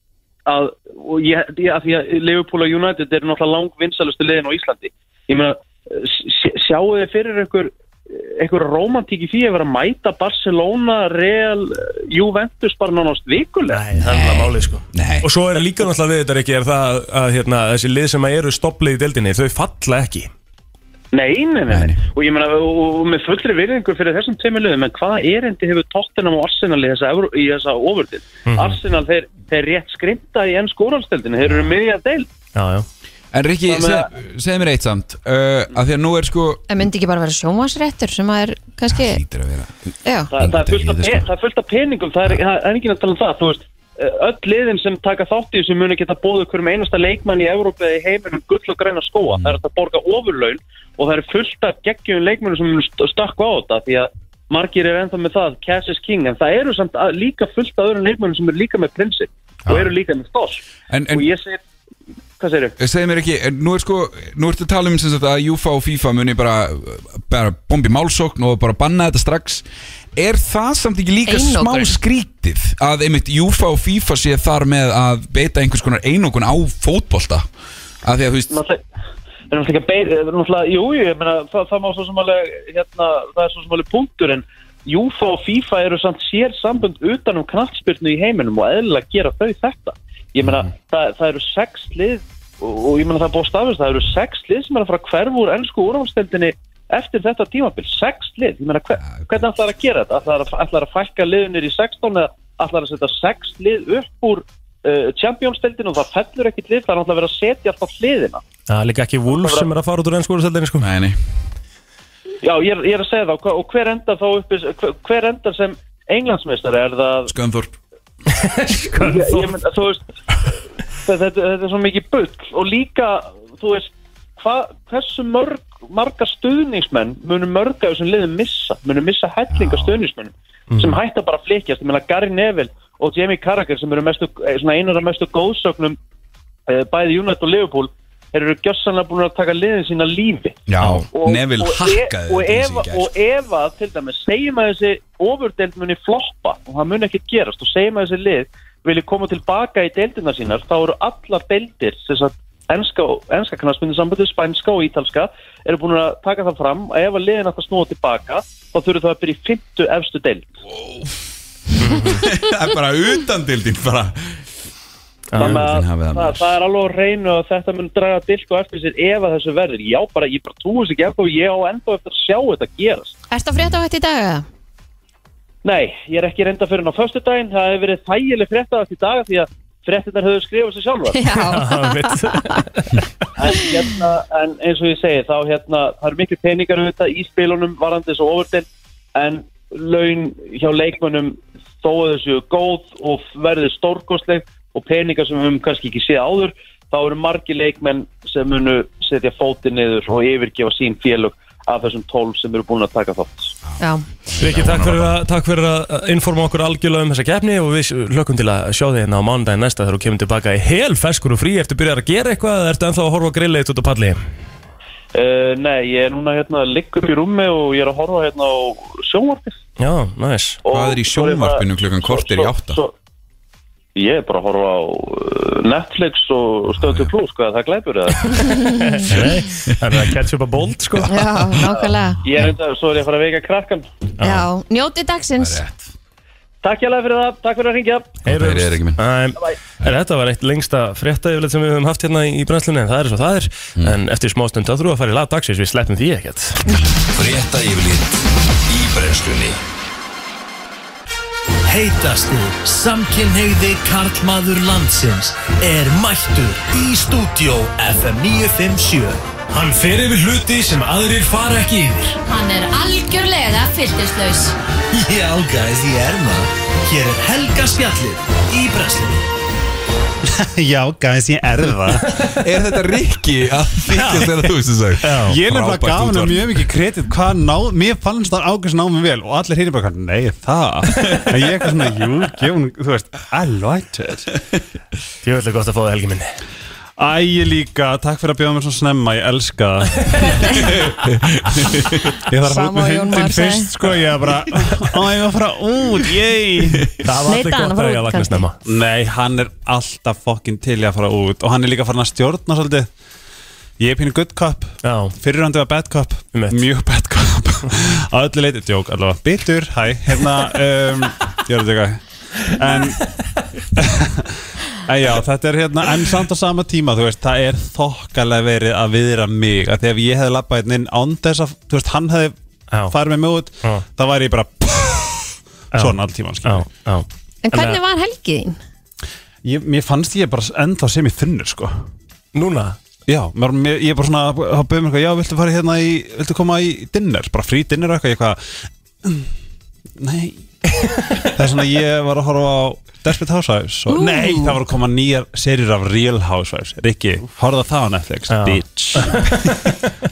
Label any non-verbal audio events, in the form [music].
að, og ég, ég, að því að Liverpool og United eru náttúrulega lang vinsalustu liðin á Íslandi ég meina, s- s- sjáu þið fyrir ykkur ykkur romantík í því að vera að mæta Barcelona, Real, Juventus bara nánast vikulega Nei, það er alveg málið, sko Nei. Og svo er það líka náttúrulega við þetta, Rikki, er það að- að hérna, þessi lið sem eru stopplið í deildinni, þau falla ekki Nei, nei, nei, Nei. nei. og ég meina og, og og með fullri virðingur fyrir þessum tveimur liðum en hvaða erindi hefur Tottenham og Arsenal í þessa, Evró- í þessa ofurtil Arsenal, þeir, þeir rétt skrimta í enn skóralstöldinu, þeir eru miðja deil Já, já En Rikki, Það með- seg, segð mér eitt samt uh, að því að nú er sko En myndi ekki bara vera sjónvarsréttur sem að er kannski, Lítur að vera já, Þa, það, er Engin fullt af, pe- tekið, það er fullt af peningum, það er, það er enginn að tala um það þú veist, eh, öll liðin sem taka þátt í þessu muni geta bóðið hverjum einasta leikmann í Európa eða í heiminum gull og græna skóa Mm. það er hægt að borga ofurlaun og það eru fullt af geggjum leikmannum sem munu st- stökkva á þetta því að margir eru ennþá með það cash is king, en það eru samt að, líka fullt af öðrum leikmannum sem eru líka með prinsip og eru líka með stóls En, en og Sko, ég segir, hvað segir segð Eh, mér ekki, en nú er sko nú ertu að tala um sem sagt að UFA og FIFA muni bara, eh, bara bombi málsókn og bara banna þetta strax Er það samt ekki líka Einokun. smá skrítið að einmitt UFA og FIFA sé þar með að beita einhvers konar einokun á fótbolta að því að þú veist náttúrulega það er náttúrulega beir, það er náttúrulega, jú, jú, ég meina, það, það má svo sem alveg, hérna, það er svo sem alveg punktur en Júfa og FIFA eru samt sér sambund utan um knattspyrnu í heiminum og eðlilega gera þau þetta. Ég meina, það, það eru sex lið og, og ég menna það er búið að stafist það eru sex lið sem er að fara að hverfa úr ennsku úrhámsdeildinni eftir þetta tímabil sex lið, ég menna hver, hvernig ætlar að gera þetta ætlar að, ætlar að fækka liðunir í 16 eða ætlar að setja sex lið upp úr uh, Champions-deildin og það fellur ekkit lið, það er náttúrulega verið að setja alltaf hliðina Það er líka ekki Wolf sem er að fara út úr ennskóðarsældinni sko Nei, nei Já, ég er, ég er að segja það, og hva- og hver endar þá uppi hver, hver endar sem englandsmeistari er það Skönþorp ég, ég mynd, þú veist þetta, þetta, þetta er svo mikið bull og líka, þú veist hva, hversu mörg, marga stuðningsmenn munum mörg af þessum liðum missa munum missa hellinga stuðningsmenn sem hætta bara að flikjast, ég meina Gary Neville og Jamie Carragher sem eru mestu, eh, svona einar af mestu góðsögnum eh, bæði United og Liverpool þeir eru gjössanlega búin að taka liðin sína lífi Já, og, Neville og, e- hakkaði og, þetta eins ef, og ég og ef að til dæmis segjum að þessi ofurdeild muni floppa og það muni ekkert gerast og segjum að þessi lið vilji koma tilbaka í deildina sínar þá eru allar deildir sem sagt enska, enska knarsmyndi sambandi spænska og ítalska eru búin að taka það fram að ef að liðin að það snúa tilbaka þá þurfum það að byrja í 50 efstu deild [laughs] Það er bara utan dildin bara þannig að Djöfullinn hafi það, það, maður. það er alveg á reynu að þetta mun draga dilk og eftir sér ef að þessu verður já bara ég bara trúi þessu ekki ennþá ég á ennþá eftir að sjá þetta gerast Ertu að frétta á hætti í dag? eða? Nei, ég er ekki reynda fyrir hann á föstudaginn. Það hefur verið þægileg fréttaðast í dag því að fréttinnar höfðu skrifað sér [laughs] sjálfar. Já, En, hérna, en eins og ég segi, þá hérna, það eru miklu peningar auðvitað í spilunum varandi þessu ofurdel en laun hjá leikmönnum þó að þessu góð og verður stórkostleg og peningar sem við höfum kannski ekki séð áður þá eru margi leikmenn sem munu setja fótinn niður og yfirgefa sín félög af þessum tólf sem eru búin að taka þátt. já. Viki, takk fyrir, að, takk fyrir að informa okkur algjörlega um þessa keppni og við lökum til að sjá þig hérna á mánudaginn næsta þegar þú kemur tilbaka í hel feskur og frí eftir byrjar að gera eitthvað eða ertu ennþá að horfa grillið út á palli Uh, nei, ég er núna hérna ligg upp í rúmi og ég er að horfa hérna á sjónvarpið. Já, næs Og Hvað er í svo ég bara- sjónvarpinu klukkan kortir í svo- átta? svo- Ég er bara að horfa á uh, Netflix og Stötu Plus, hvað það glæpur eða? Nei, það er að catch up a bolt sko já nákvæmlega Ég er enda, svo er ég að fara að veika krakkan. já. Njóti dagsins Rétt Takk hérlega fyrir það, takk fyrir að ringja. Heyrumst. Þeir eru ekki minn. Æ, En þetta var eitt lengsta frétta yfirleitt sem við höfum haft hérna í brennslunni en það er svo það er Mm. en eftir smástund að þrú að fara í lag dagsins við sleppum því ekkert Frétta yfirlit í brennslunni heitasti samkynhegði karlmaður landsins er mættur í stúdió FM 957 Hann fer yfir hluti sem aðrir fara ekki yfir [laughs] Hann er algjörlega fylgdislaus. Já, guys, ég er maður Hér er Helga Spjallið í Breslunni Já, guys, ég er það Er þetta Rikki að þykja þegar þú veist þess að Ég er nefnilega gaf hann mjög mikið kredit hvað náð, mér fannst það ágæst náðum vel og allir heyri bara, nei það en ég eitthvað svona, jú, gefun, þú veist I liked it Ég vil gott að fá það helgi minni Æ, ég líka, takk fyrir að bjóða mér svo snemma, ég elska það [laughs] Ég þarf að fara út Sama og með Jón Már hundin sagði. fyrst, sko, ég er bara Ó, ég var að fara út, yey Það var Leita allir hann að gott fara að ég út, að vakna kannski. snemma Nei, hann er alltaf fokkin til í að fara út og hann er líka farin að stjórna svolítið Ég er pínu good cop Já, Fyrirhandi var bad cop, Einmitt. mjög bad [laughs] cop Á öllu leiti, djók allavega Bitur, hæ, hérna um, Ég er að tjóka En [laughs] En já, þetta er hérna, en samt á sama tíma þú veist, það er þokkalega verið að viðra mig, að því ef ég hefði labbað hérna inn án þess að, þú veist, hann hefði Já. farið með mig út, Já. þá væri ég bara [laughs] svona all já, tíman, skiljum já En hvernig var helgið þín? Ég, mér fannst ég bara ennþá sem í þunnur sko Núna? Já, mér, mér, ég er bara svona þá bauð mér eitthvað, já, viltu fara hérna í viltu koma í dinner, bara frí dinner og eitthvað ég eitthvað, "Mm, nei [laughs] það er svona ég var að horfa á Desperate Housewives og, nei, það var að koma nýjar serir af Real Housewives Rikki, horfða það á Netflix Já. bitch